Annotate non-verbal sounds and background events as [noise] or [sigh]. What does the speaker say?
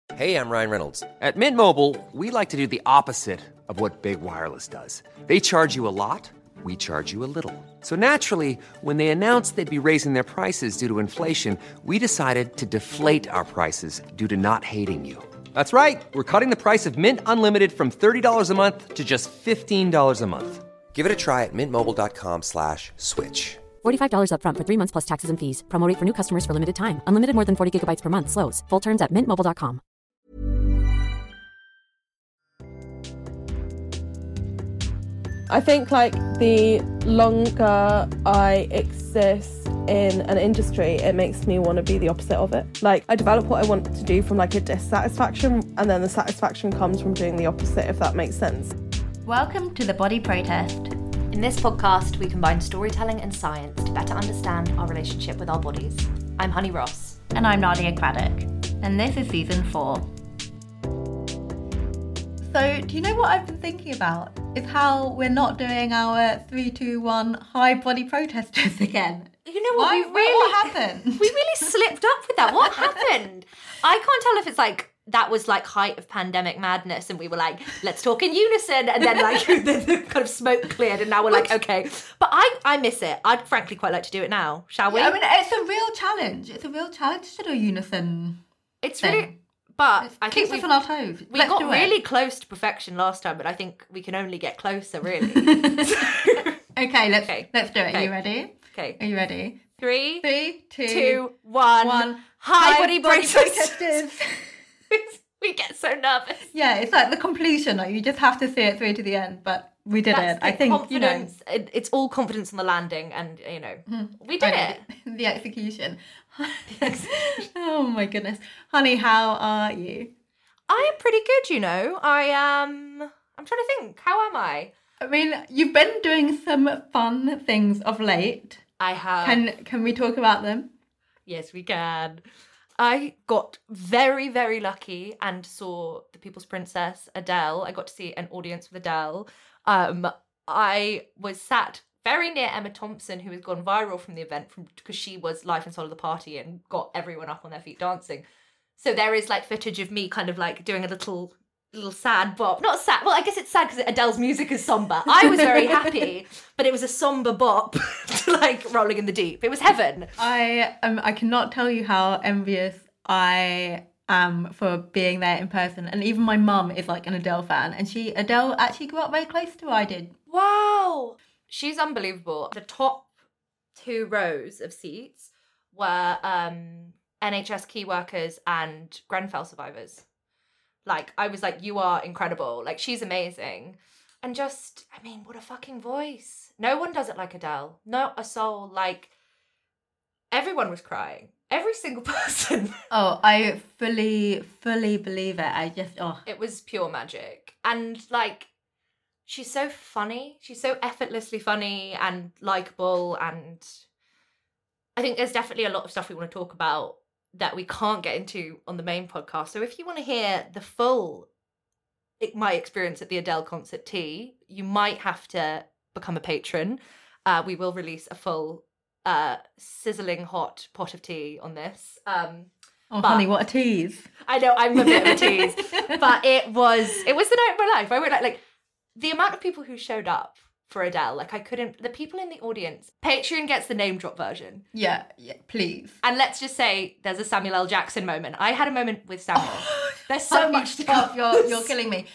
Hey, I'm Ryan Reynolds. At Mint Mobile, we like to do the opposite of what Big Wireless does. They charge you a lot, we charge you a little. So naturally, when they announced they'd be raising their prices due to inflation, we decided to deflate our prices due to not hating you. That's right. We're cutting the price of Mint Unlimited from $30 a month to just $15 a month. Give it a try at mintmobile.com slash switch. $45 upfront for three months plus taxes and fees. Promo for new customers for limited time. Unlimited more than 40 gigabytes per month. Slows. Full terms at mintmobile.com. I think like the longer I exist in an industry, it makes me want to be the opposite of it. Like I develop what I want to do from like a dissatisfaction, and then the satisfaction comes from doing the opposite, if that makes sense. Welcome to the Body Protest. In this podcast, we combine storytelling and science to better understand our relationship with our bodies. I'm Honey Ross. And I'm Nadia Craddock. And this is season four. So, do you know what I've been thinking about? Is how we're not doing our three, two, one hi body protesters [laughs] again. You know what? Why? We What- really, what happened? [laughs] We really slipped up with that. What happened? I can't tell if it's like that was like height of pandemic madness, and we were like, let's talk in unison, and then like [laughs] the, the kind of smoke cleared, and now we're like, okay. But I, I miss it. I'd frankly quite like to do it now. Shall we? I mean, it's a real challenge. It's a real challenge to do unison. it's thing. really. But I think us we on our toes. we Let's got it. really close to perfection last time, but I think we can only get closer, really. [laughs] Okay, let's Okay. let's do it. Are you ready? okay, Are you ready? three, Three, two, two, one. one. Hi, body, body protesters. [laughs] we get so nervous. yeah, it's like the completion. Like you just have to see it through to the end. But we did That's it. I think you know. it- it's all confidence on the landing, and you know, hmm. we did it. [laughs] The execution. [laughs] oh my goodness, honey, how are you? I am pretty good, you know. I am. I'm trying to think. How am I? I mean, you've been doing some fun things of late. I have. Can can we talk about them? Yes, we can. I got very, very lucky and saw the People's Princess Adele. I got to see an audience with Adele. Um, I was sat very near Emma Thompson, who has gone viral from the event from because she was life and soul of the party and got everyone up on their feet dancing. So there is like footage of me kind of like doing a little little sad bop. Not sad. Well, I guess it's sad because Adele's music is somber. I was very [laughs] happy, but it was a somber bop to [laughs] like rolling in the deep. It was heaven. I um I cannot tell you how envious I am for being there in person. And even my mum is like an Adele fan, and she Adele actually grew up very close to where I did. Wow. She's unbelievable. The top two rows of seats were um, NHS key workers and Grenfell survivors. Like, I was like, you are incredible. Like, she's amazing. And just, I mean, what a fucking voice. No one does it like Adele. Not a soul. Like, everyone was crying. Every single [laughs] person. Oh, I fully fully believe it. I just oh it was pure magic and like she's so funny. She's so effortlessly funny and likable and i think there's definitely a lot of stuff we want to talk about that we can't get into on the main podcast. So if you want to hear the full my experience at the adele concert tea you might have to become a patron. Uh, we will release a full uh, sizzling hot pot of tea on this. Um, oh But- honey, what a tease. I know I'm a bit of a tease, [laughs] but it was it was the night of my life. I went like like the amount of people who showed up for Adele. Like I couldn't. The people in the audience. Patreon gets the name drop version, Yeah, yeah, please. and let's just say there's a Samuel L. Jackson moment. I had a moment with Samuel. [laughs] There's so much go. You're you're [laughs] killing me.